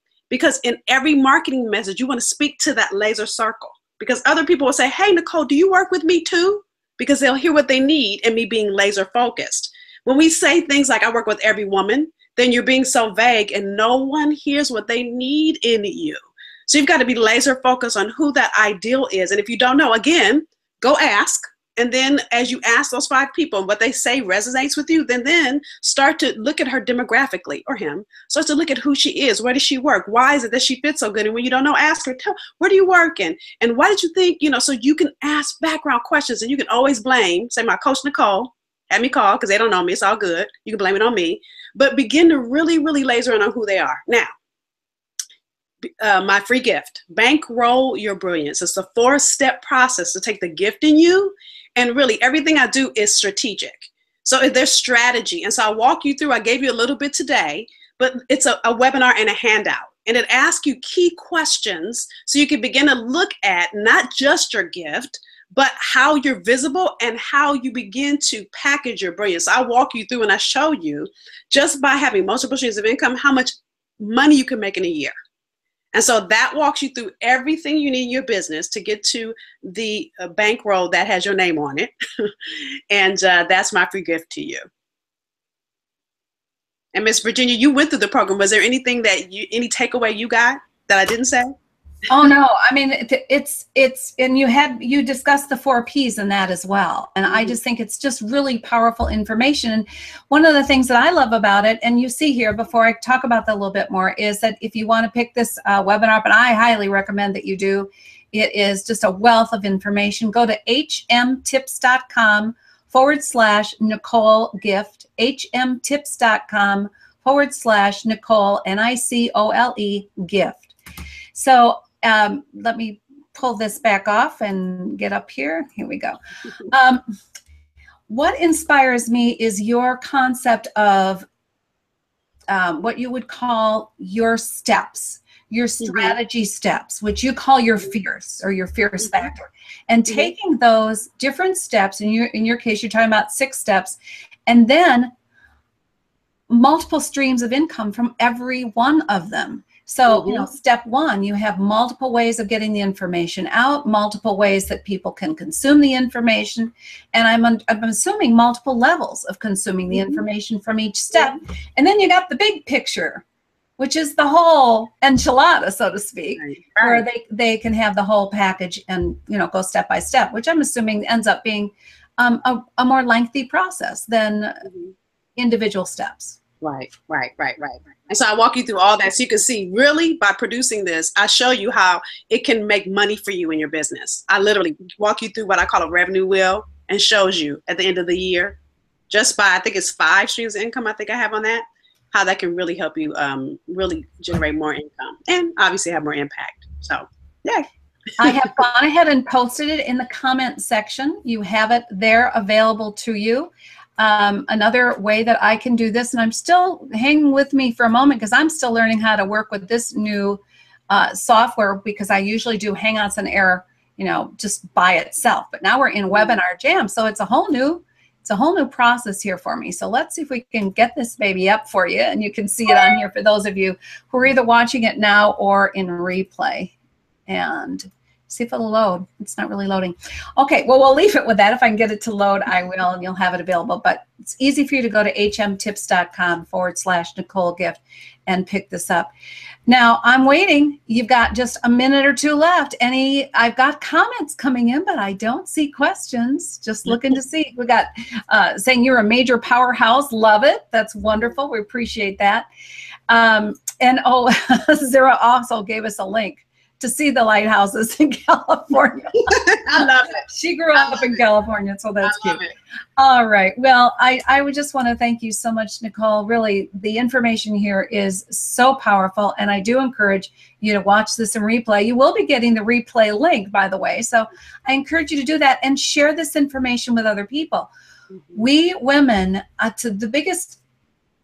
Because in every marketing message, you want to speak to that laser circle. Because other people will say, Hey, Nicole, do you work with me too? Because they'll hear what they need and me being laser focused. When we say things like, I work with every woman, then you're being so vague and no one hears what they need in you. So you've got to be laser focused on who that ideal is. And if you don't know, again, go ask. And then as you ask those five people what they say resonates with you, then then start to look at her demographically or him. Start to look at who she is. Where does she work? Why is it that she fits so good? And when you don't know, ask her, tell where do you work and and why did you think, you know, so you can ask background questions and you can always blame, say my coach Nicole, had me call because they don't know me. It's all good. You can blame it on me. But begin to really, really laser in on who they are. Now, uh, my free gift, bankroll your brilliance. It's a four step process to take the gift in you. And really, everything I do is strategic. So there's strategy. And so I walk you through, I gave you a little bit today, but it's a, a webinar and a handout. And it asks you key questions so you can begin to look at not just your gift, but how you're visible and how you begin to package your brilliance. I walk you through and I show you just by having multiple streams of income how much money you can make in a year. And so that walks you through everything you need in your business to get to the uh, bankroll that has your name on it. and uh, that's my free gift to you. And Miss Virginia, you went through the program. Was there anything that you, any takeaway you got that I didn't say? Oh no. I mean it's it's and you had you discussed the four p's in that as well. And i mm-hmm. just think it's just really powerful information. And one of the things that i love about it and you see here before i talk about that a little bit more is that if you want to pick this uh, webinar up and i highly recommend that you do it is just a wealth of information. Go to hmtips.com forward slash nicole gift hmtips.com forward slash nicole n-i-c-o-l-e gift. So um, let me pull this back off and get up here. Here we go. Um, what inspires me is your concept of um, what you would call your steps, your mm-hmm. strategy mm-hmm. steps, which you call your fierce or your fierce mm-hmm. factor, and mm-hmm. taking those different steps. In your in your case, you're talking about six steps, and then multiple streams of income from every one of them. So, mm-hmm. you know, mm-hmm. step one, you have multiple ways of getting the information out, multiple ways that people can consume the information. And I'm, I'm assuming multiple levels of consuming the mm-hmm. information from each step. And then you got the big picture, which is the whole enchilada, so to speak, right. where they, they can have the whole package and, you know, go step by step, which I'm assuming ends up being um, a, a, more lengthy process than mm-hmm. individual steps. Right, right, right, right. And so I walk you through all that so you can see really by producing this, I show you how it can make money for you in your business. I literally walk you through what I call a revenue wheel and shows you at the end of the year, just by I think it's five streams of income I think I have on that, how that can really help you um, really generate more income and obviously have more impact. So, yeah. I have gone ahead and posted it in the comment section. You have it there available to you. Um, another way that I can do this, and I'm still hanging with me for a moment because I'm still learning how to work with this new uh, software because I usually do Hangouts on Air, you know, just by itself. But now we're in Webinar Jam, so it's a whole new it's a whole new process here for me. So let's see if we can get this baby up for you. And you can see it on here for those of you who are either watching it now or in replay. And see if it'll load. It's not really loading. Okay, well, we'll leave it with that. If I can get it to load, I will, and you'll have it available. But it's easy for you to go to hmtips.com forward slash Nicole Gift and pick this up. Now I'm waiting. You've got just a minute or two left. Any, I've got comments coming in, but I don't see questions. Just looking to see. We got uh, saying you're a major powerhouse. Love it. That's wonderful. We appreciate that. Um, and oh, Zara also gave us a link to see the lighthouses in California. I love it. She grew up in California, so that's cute. It. All right. Well, I, I would just want to thank you so much, Nicole. Really, the information here is so powerful, and I do encourage you to watch this in replay. You will be getting the replay link, by the way. So I encourage you to do that and share this information with other people. Mm-hmm. We women, uh, to the biggest